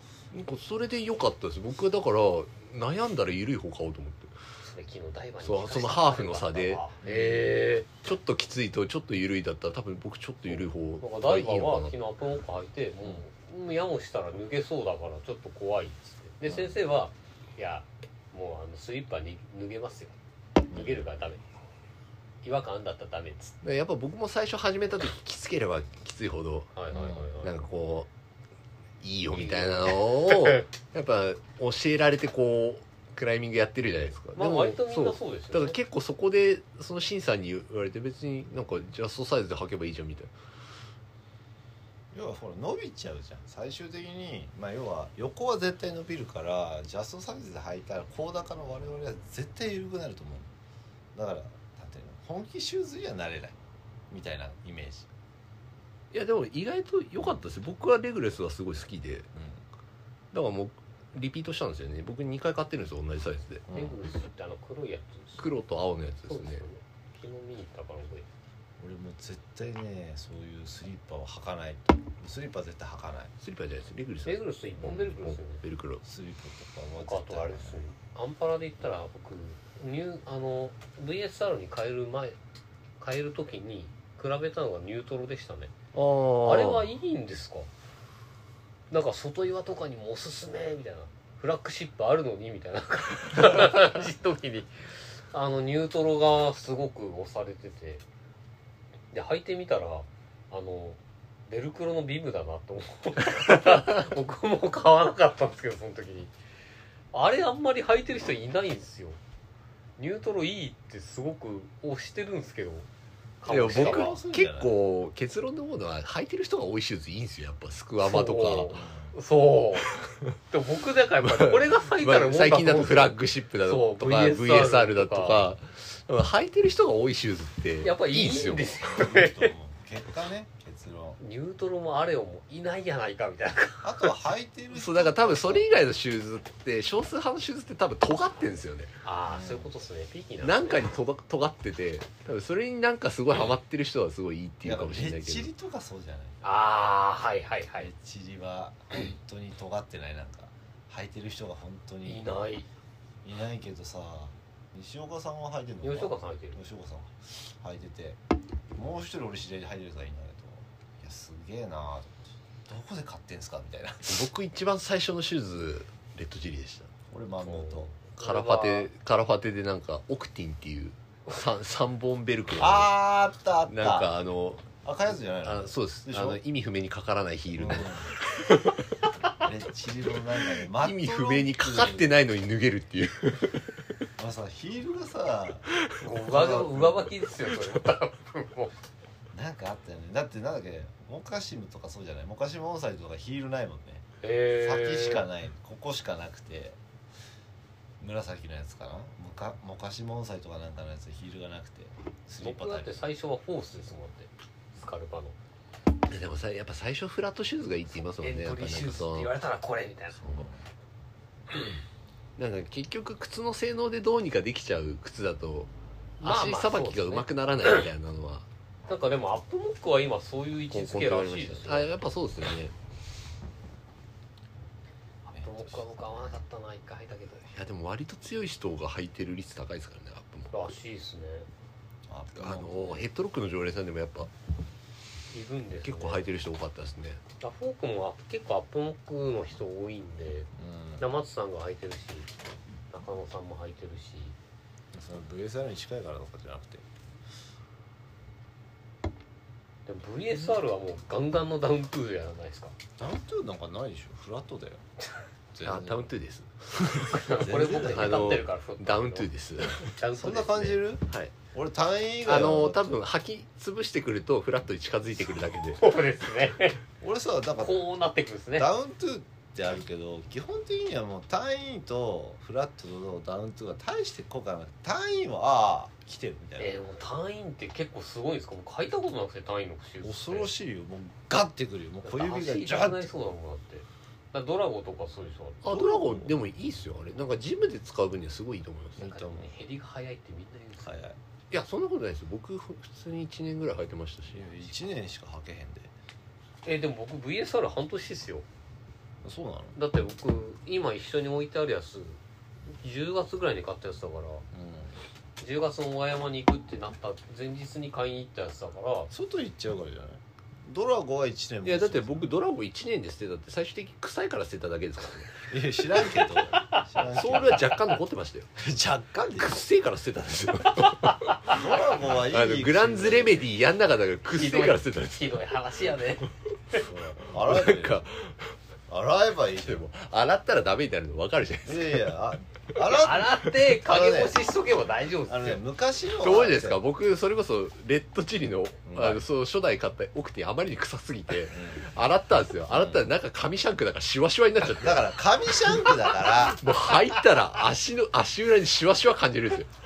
なんかそれで良かったです僕はだから悩んだら緩い方買おうと思ってそれ昨日ダイバーにそうそのハーフの差でへえちょっときついとちょっと緩いだったら多分僕ちょっと緩い方なんかがダいイいバーのはかな昨日アップウォーカー履いて、もうやもしたら抜けそうだからちょっと怖いっつってで先生は「いやもうあのスリッパに脱げますよ脱げるからダメ」違和感あんだったらダメっつっでやっぱ僕も最初始めた時きつければきついほどてはいはいはいなはいんかこういいよみたいなの をやっぱ教えられてこうクライミングやってるじゃないですか、まあ割とみんそなうそうですだよかねら結構そこでその審査に言われて別になんかジャストサイズで履けばいいじゃんみたい要はほら伸びちゃうじゃん最終的にまあ要は横は絶対伸びるからジャストサイズで履いたら高高の我々は絶対緩くなると思うだからなんていうの本気シューズにはなれないみたいなイメージ、ないやでも意外と良かったですよ僕はレグレスはすごい好きでだからもうリピートしたんですよね僕2回買ってるんですよ同じサイズでうんレグルスってあの黒いやつです黒と青のやつでそうすですねよね昨日見に行ったから覚えて俺もう絶対ねそういうスリッパは履かないスリッパは絶対履かないスリッパじゃないですレグレスレグルス一本ベルクですよねベルクロスリッパと僕かはあ絶対とあれですよアンパラで言ったら僕ニューあの VSR に変える前変える時に比べたのがニュートロでしたねああれはいいんですかなんか外岩とかにもおすすめみたいなフラッグシップあるのにみた いな感じの時にあのニュートロがすごく押されててで履いてみたらあのベルクロのビブだな と思って僕も買わなかったんですけどその時にあれあんまり履いてる人いないんですよニュートロいいってすごく推してるんですけどいや下は僕結構結論のものは履いてる人が多いシューズいいんですよやっぱスクワバとかそうそうで僕だからやっぱりこれが最たるもんまあだと思うんですよ最近だとフラッグシップだとそうか VSR VSR だだととかかだから履いてる人が多いシューズってやっぱいいいいんんでですすよよ結果ね結論ニュートロもあれよもいないやないかみたいなあとは履いてる人そうだから多分それ以外のシューズって少数派のシューズって多分尖ってんですよねああそういうことですねピーキーななんかにとど尖ってて多分それになんかすごいハマってる人はすごいいいっていうやっかぱもしれなレいッけチどリとかそうじゃないああはいはいはレいッチリは本当に尖ってないなんか履いてる人が本当にいないいないけどさ西岡さんは履いてるの吉岡さん履いてる吉岡さんは履いててもう一人俺知り合いで履いてる人がいるんだけどいやすげえなーと思ってどこで買ってんすかみたいな 僕一番最初のシューズレッドチリでした俺万能とカラファテカラファテでなんかオクティンっていう 3, 三本ベルクロのあーあったあったなんかあの赤いやつじゃないのあそうですでしょあの意味不明にかからないヒ ールのうんレッチリのなんかねマットロック意味不明にかかってないのに脱げるっていうまあさヒールがさ上が上履きですよそれはもなんかあったよねだってなんだっけモカシムとかそうじゃないモカシムオンサイドとかヒールないもんね、え先しかないここしかなくて紫のやつかなモカモカシムオンサイドかなんかのやつヒールがなくてスリッパ僕タだっイてプ最初はフォースですもんだってスカルパのでもさやっぱ最初フラットシューズがいいって言いますもんエねンやトっぱリーなんシュかーズってその言われたらこれみたいななんか結局靴の性能でどうにかできちゃう靴だとまあまあ足さばきがうまくならないみたいなのはなんかでもアップモックは今そういう位置づけらしいですよあやっぱそうですよねアップモックは僕合わなかったな一回履いたけどいやでも割と強い人が履いてる率高いですからねアップもらしいですねああのヘッドロックの常連さんでもやっぱいるんです、ね、結構履いてる人多かったですねあフォークもあ結構アップモックの人多いんでうん生松さんが履いてるし中野さんも履いてるしその VSR に近いからとかじゃなくてでも VSR はもうガンガンのダウントゥーじゃないですかダウントゥーなんかないでしょフラットだよあダウントゥーですこれ僕歌ってるからダウントゥーですダウントそゥーですねんな感じる、はい俺単位以外はあの多分履き潰してくるとフラットに近づいてくるだけでそうですね俺 さなんかこうなってくるんですねダウントゥーってあるけど基本的にはもう単位とフラットとダウントゥーが大して効果がなく単位はああ来てるみたいな、えー、もう単位って結構すごいんですかもう書いたことなくて単位のシューズ恐ろいしいよもうガッてくるよもう小小指指ががジジャャッッなりそうだもんだってだからドラゴとかそうでしょあドラゴンでもいいっすよあれなんかジムで使う分にはすごいいいと思いますなんいかね減りが早いってみんな言うんですよ早いやそんなことないですよ僕普通に1年ぐらい履いてましたし1年しか履けへんでえーでも僕 VSR 半年ですよそうなのだって僕今一緒に置いてあるやつ10月ぐらいに買ったやつだからうん10月の大山に行くってなった前日に買いに行ったやつだから外行っちゃうからじゃないドラゴは1年もいやだって僕ドラゴン1年で捨てたって最終的に臭いから捨てただけですからねいや知らんけ ど知らんけソどールは若干残ってま したよ若干でくっせえから捨てたんですよドラゴはいいあのグランズレメディやんなかったからくっせえから捨てたんですひどい話やねそう洗えばないんいか洗えばいいじでゃんも洗ったらダメになるの分かるじゃないいやいやあ洗っ洗って影干ししとけば大丈夫あでのねすよ昔のどうですか僕それこそレッドチリのうんあのそう初代買った奥手あまりに臭すぎて洗ったんですよ洗ったらなんか紙シャンクだからシワシワになっちゃってだから紙シャンクだかもう入ったら足の足裏にシワシワ感じるんですよ